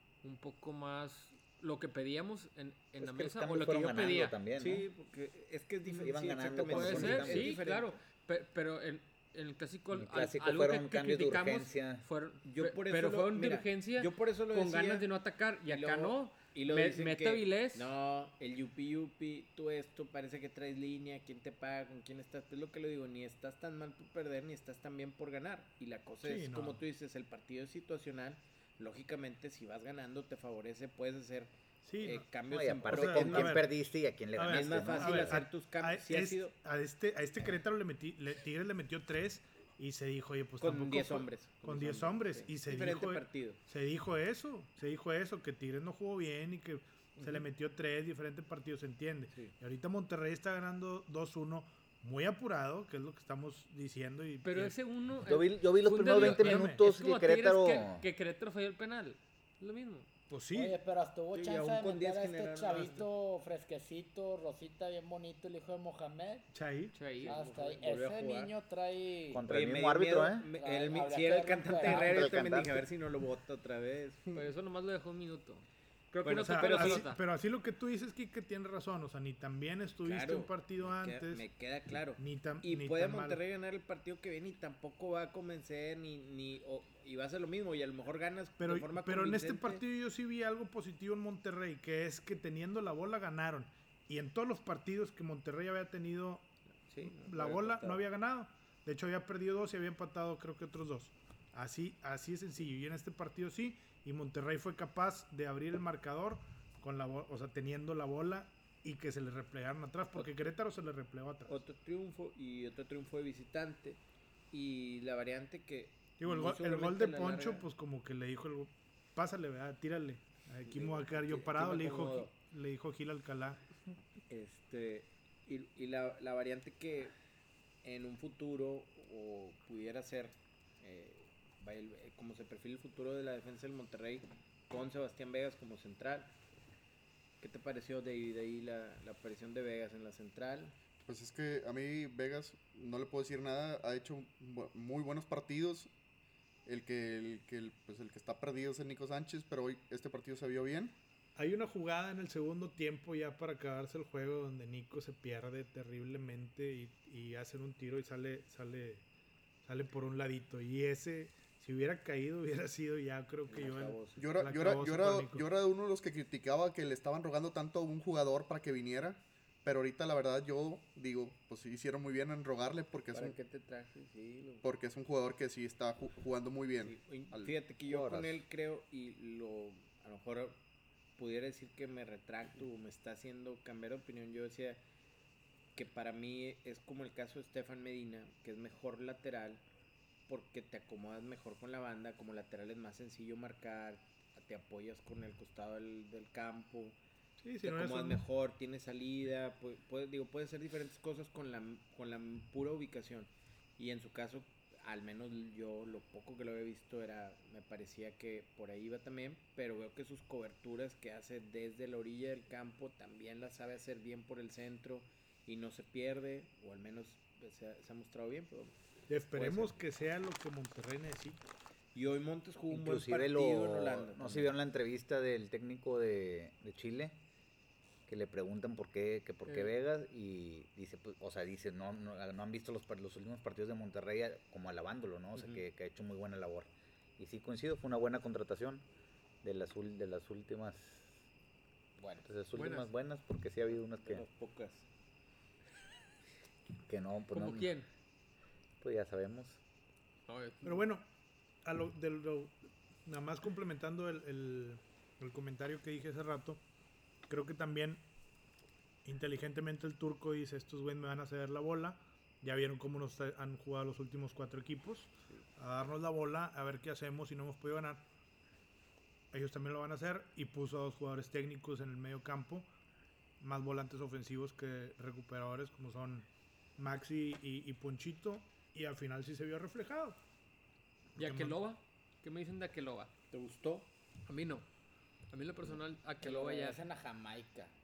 un poco más lo que pedíamos en, en Es la que los mesa o cambios lo que fueron yo ganando pedía. También, Sí, porque es que es diferente. Iban sí, ganando exactamente. Puede Con ser, cambios. sí, Es diferente. claro. Pe- pero en, en el clásico, En el al- clásico algo que- fueron que cambios de criticamos urgencia. fueron- Yo por eso pero lo- fueron de mira, urgencia Yo por eso lo con decía, ganas de no atacar. Y y acá luego- no. Y lo Me- dicen mete que, Avilés. No, el yupi yupi, tú esto, parece que traes línea, quién te paga, con quién estás. Es lo que le digo, ni estás tan mal por perder, ni estás tan bien por ganar. Y la cosa Sí, es, no. como tú dices, el partido es situacional. Lógicamente, si vas ganando, te favorece, puedes hacer Sí, eh, no. cambios No, y en aparte, sea, pro- es ¿con más- quién a ver, perdiste y a quién le a ver, ganaste? es más no? fácil A ver, hacer tus cambios. a, Sí ha es- sido a este, a este Querétaro le metí, le, Tigres le metió 3 y se dijo, oye, pues con tampoco 10 fue- hombres. con 10 hombres, y se Diferente dijo- eh, e-, partido. Se dijo eso, se dijo eso, que Tigres no jugó bien y que se le metió 3 diferentes partidos, se entiende. Sí. Y ahorita Monterrey está ganando 2-1 muy apurado, que es lo que estamos diciendo. Y, Pero y- ese uno. Yo vi, yo vi los fue un primeros desvío. 20 Mírame, minutos es como que a Tigres Querétaro... Que, que Querétaro falló el penal. Es Lo mismo. pues sí, Oye, pero hasta hubo Sí, y chance aún de con meter 10 a generaron este chavito fresquecito, Rosita, bien bonito, el hijo de Mohamed. Chaí. Chaí. Hasta ahí. volvió a Ese jugar. niño trae. Contra Oye, el me mismo dio árbitro, miedo, ¿eh? me- Trae- él mi- habría sí, que era el ver un cantante de juegazo. Herrera, yo Contra el también dije, a cantante. ver si no lo vota otra vez. Pero eso nomás lo dejó un minuto. Creo que Bueno, no O sea, tocó la así- pelota. pero así lo que tú dices, Kike, tiene razón. O sea, ni también estuviste Claro, un partido me queda- antes. me queda claro. Ni tan, Y ni puede tan mal. Monterrey ganar el partido que viene y tampoco va a convencer ni, ni o- y va a ser lo mismo y a lo mejor ganas Pero, de forma pero en este convincente. partido yo sí vi algo positivo en Monterrey, que es que teniendo la bola ganaron. Y en todos los partidos que Monterrey había tenido Sí, no, la había bola, empatado. no había ganado. De hecho, había perdido dos y había empatado creo que otros dos. Así, así es sencillo. Y en este partido sí, y Monterrey fue capaz de abrir el marcador con la bo- o sea, teniendo la bola y que se le replegaron atrás, porque Querétaro se le replegó atrás. otro triunfo y otro triunfo de visitante y la variante que Digo, el, muy gol, el gol seguramente de la Poncho, larga- pues como que le dijo el go- pásale, ¿verdad? tírale. Aquí Le- me voy a quedar aquí- yo aquí parado, me le dijo, acomodo. Gi- le dijo Gil Alcalá. Este, y, y la, la variante que en un futuro o pudiera ser eh, vaya el- eh, como se perfila el futuro de la defensa del Monterrey con Sebastián Vegas como central. ¿Qué te pareció David ahí la, la aparición de Vegas en la central? Pues es que a mí Vegas no le puedo decir nada, ha hecho bu- muy buenos partidos. El que, el, que el- pues el que está perdido es el Nico Sánchez, pero hoy este partido se vio bien. Hay una jugada en el segundo tiempo ya para acabarse el juego donde Nico se pierde terriblemente y, y hacen un tiro y sale, sale, sale por un ladito. Y ese, si hubiera caído, hubiera sido ya creo que El yo el- acabose. Yo era, La yo, era, acabó yo, era, Super Nico. yo era uno de los que criticaba que le estaban rogando tanto a un jugador para que viniera. Pero ahorita la verdad yo digo, pues sí hicieron muy bien en rogarle porque es, ¿Para un, qué te traje? Sí, lo- porque es un jugador que sí está ju- jugando muy bien. Sí, y Al- Fíjate que yo con Horas. él creo y lo a lo mejor pudiera decir que me retracto o me está haciendo cambiar de opinión. Yo decía que para mí es como el caso de Stefan Medina, que es mejor lateral porque te acomodas mejor con la banda, como lateral es más sencillo marcar, te apoyas con el costado del, del campo, Sí, si te no eres acomodas un- mejor, tiene salida, pu- puede, digo, puede ser diferentes cosas con la, con la pura ubicación. Y en su caso, al menos yo lo poco que lo había visto era, me parecía que por ahí iba también, pero veo que sus coberturas que hace desde la orilla del campo también las sabe hacer bien por el centro y no se pierde, o al menos pues, se ha, se ha mostrado bien. pero- Esperemos que sea lo que Monterrey necesita. Y hoy Montes jugó un buen Inclusive partido lo, en Holanda. no sé si también. vieron la entrevista del técnico de, de Chile que le preguntan por qué que por qué Eh. Vegas y dice pues, o sea dice no, no no han visto los, par- los últimos partidos de Monterrey a- como alabándolo no o sea Ujú. que, que ha hecho muy buena labor y sí coincido fue una buena contratación de las ul- de las últimas Bueno, de las últimas buenas, porque sí ha habido unas De que, las pocas. que no pues ¿Como no- quién? pues ya sabemos No, es- Pero bueno, a lo, de lo- nada más complementando el, el- el comentario que dije hace rato, creo que también inteligentemente el turco dice, estos güeyes me van a ceder la bola. Ya vieron cómo nos ha- han jugado los últimos cuatro equipos. A darnos la bola, a ver qué hacemos si no hemos podido ganar. Ellos también lo van a hacer y puso a dos jugadores técnicos en el medio campo, más volantes ofensivos que recuperadores como son Maxi y, y Ponchito. Y al final sí se vio reflejado. ¿Y Akeloba? ¿Qué me dicen de Akeloba? ¿Te gustó? A mí no. A mí en lo personal, que lo Akeloba ya... vayas a Jamaica.